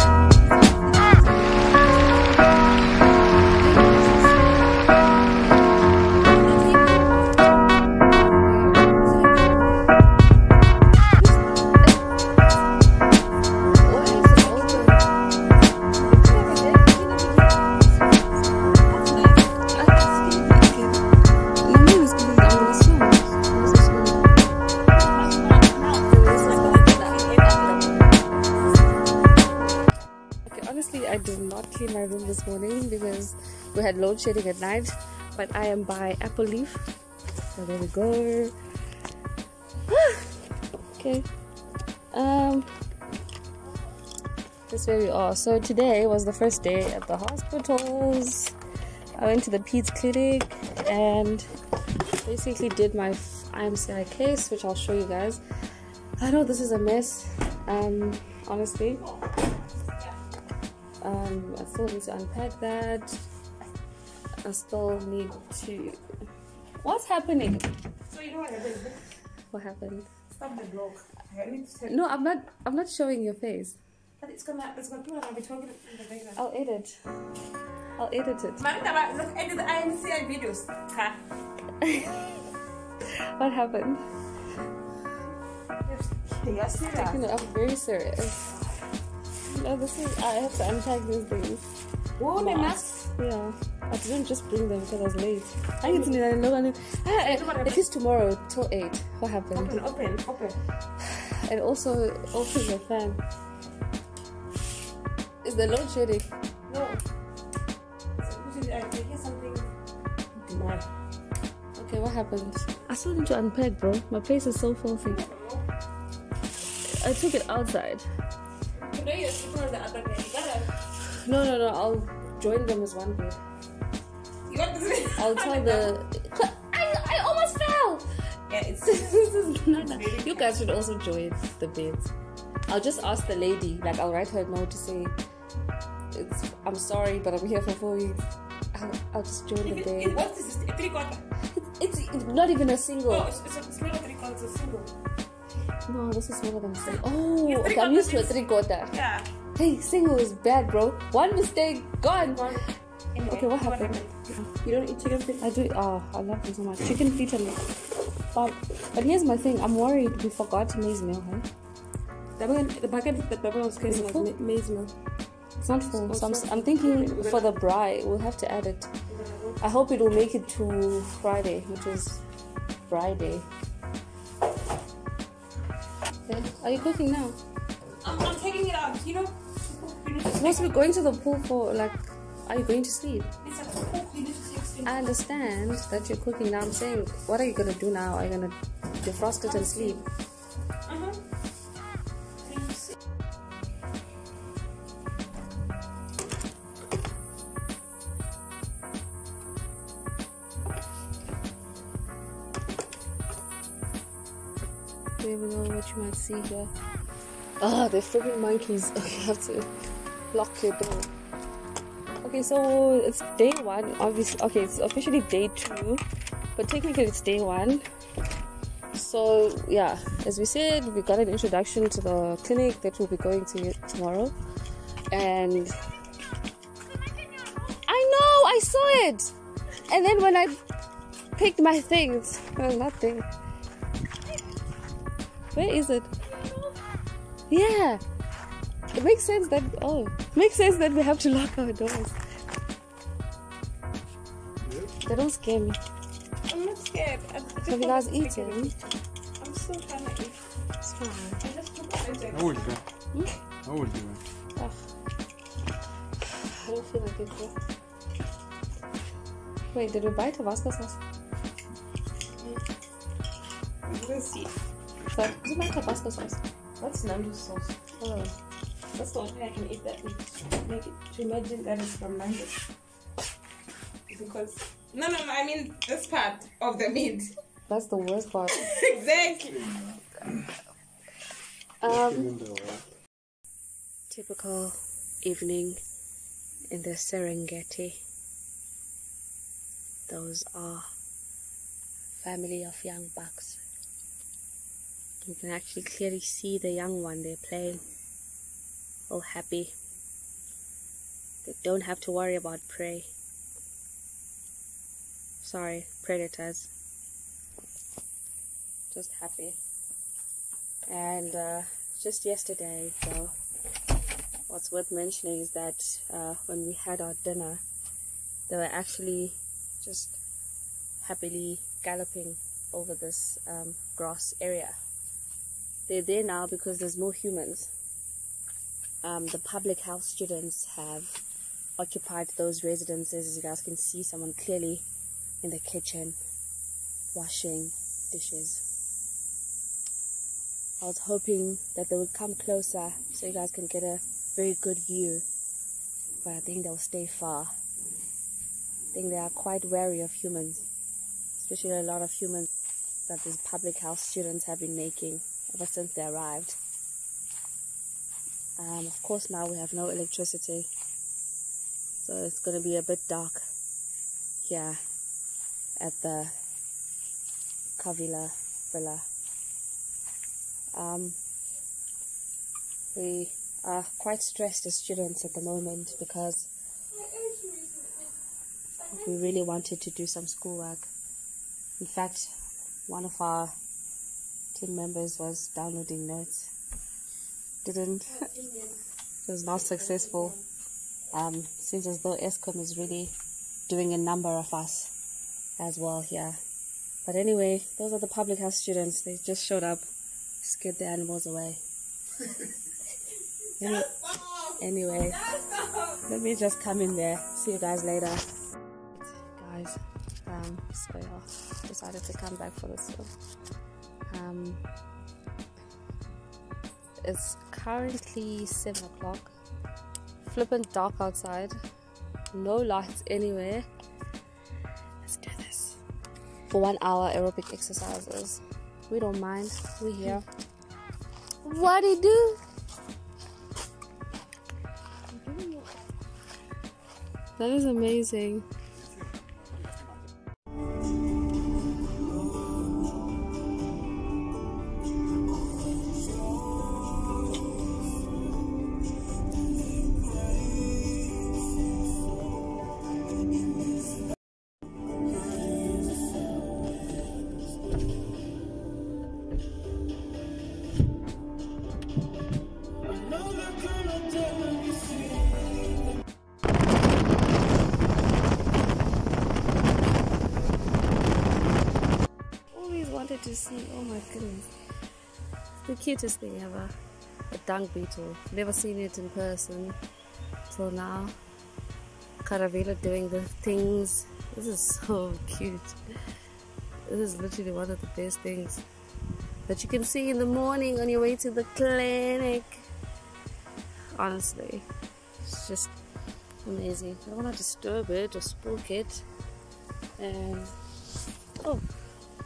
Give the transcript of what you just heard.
we had load shedding at night, but I am by Apple Leaf. So there we go. okay. Um, that's where we are. So today was the first day at the hospitals. I went to the peds clinic and basically did my IMCI case, which I'll show you guys. I know this is a mess, um, honestly. Um, I still need to unpack that. I still need to. What's happening? So you know what happened? What happened? Stop the vlog. I need to No, I'm not. I'm not showing your face. But it's gonna, it's gonna, people are gonna be talking in the background. I'll edit. I'll edit it. Tama, look, edit the IMCI videos. Ha. What happened? You're serious. Taking it up very serious. No, this is. I have to unpack these things. Oh, my mask. Yeah. I didn't just bring them because I was late. I need to need no one. Ah, eh, it is tomorrow till eight. What happened? Open, open, open. And also open the fan. Is the load shedding? No. So, which is, I hear something. Deny. Okay, what happened? I still need to unpack, bro. My place is so filthy. I took it outside. Today you're sleeping on the other bed. You gotta. No, no, no. I'll join them as one bed. You want to I'll tell the. I, I almost fell. Yeah, it's. this is not. You guys should also join the beds. I'll just ask the lady. Like I'll write her a note to say, "It's I'm sorry, but I'm here for four weeks." I'll, I'll just join the It, bed. what is this? A three quarter? It's, it's not even a single. Oh, it's, it's, a, it's not a three quarter, it's a single. No, this is smaller than single. Oh, Yeah, okay, I'm used to a quarter. Yeah. Hey, single is bad, bro. One mistake, gone. Anyway, Okay, what happened? You don't eat chicken feet? I do. Oh, I love them so much. Chicken feet and. But, um, but here's my thing. I'm worried we forgot maize meal, huh? The bucket, the bucket that Baba was carrying was ma- maize meal. It's not full. So I'm, I'm thinking for the braai, we'll have to add it. I hope it will make it to Friday, which is Friday. Are you cooking now? I'm, I'm taking it out. You know, to be going to the pool for like. Are you going to sleep? It's a cook. You need to take steam. I understand that you're cooking now. I'm saying, what are you gonna do now? Are you gonna defrost it and sleep? Uh-huh. Do see? Ah, they're freaking monkeys. I have to lock your door. Okay, so it's day one. Obviously, okay, it's officially day two, but technically it's day one. So yeah, as we said, we got an introduction to the clinic that we'll be going to tomorrow, and I know I saw it, and then when I picked my things, well, nothing. Where is it? Yeah. It makes sense that oh makes sense that we have to lock our doors. They don't scare me. I'm not scared. I, I just Have you guys eaten? I'm still trying to eat. It's fine. I just took it. Hmm? How old you are? How old you are? Ugh. I don't feel like it though. Wait, did we buy Tabasco sauce? Let's see. But is it my Tabasco sauce? What's Nandu sauce? Oh. That's the only thing I can eat that with. Make it to imagine that it's from Nandu. Because no, no, no. I mean this part of the meat. That's the worst part. exactly. Um typical evening in the Serengeti. Those are family of young bucks. You can actually clearly see the young one there playing, all happy. They don't have to worry about prey. Sorry, predators. Just happy. And uh, just yesterday, so what's worth mentioning is that uh, when we had our dinner, they were actually just happily galloping over this um, grass area. They're there now because there's more humans. Um, the public health students have occupied those residences. As you guys can see, someone clearly in the kitchen washing dishes. I was hoping that they would come closer so you guys can get a very good view, but I think they'll stay far. I think they are quite wary of humans, especially a lot of humans that these public health students have been making ever since they arrived. Um, of course, now we have no electricity, so it's going to be a bit dark here at the Kavila Villa. Um, we are quite stressed as students at the moment because we really wanted to do some schoolwork. In fact, one of our team members was downloading notes. Didn't. it was not successful. Um, seems as though Eskom is really doing a number of us as well here. But anyway, those are the public health students. They just showed up scared the animals away. anyway, anyway, let me just come in there. See you guys later. Guys, um, so yeah, decided to come back for this one. Um, it's currently 7 o'clock. Flippant dark outside. No lights anywhere. Let's do this. For one hour aerobic exercises. We don't mind. we're here. What do you do? That is amazing. To see. Oh my goodness. the cutest thing ever. A dung beetle. Never seen it in person till now. Caravela doing the things. This is so cute. This is literally one of the best things that you can see in the morning on your way to the clinic. Honestly, it's just amazing. I don't want to disturb it or spook it. And oh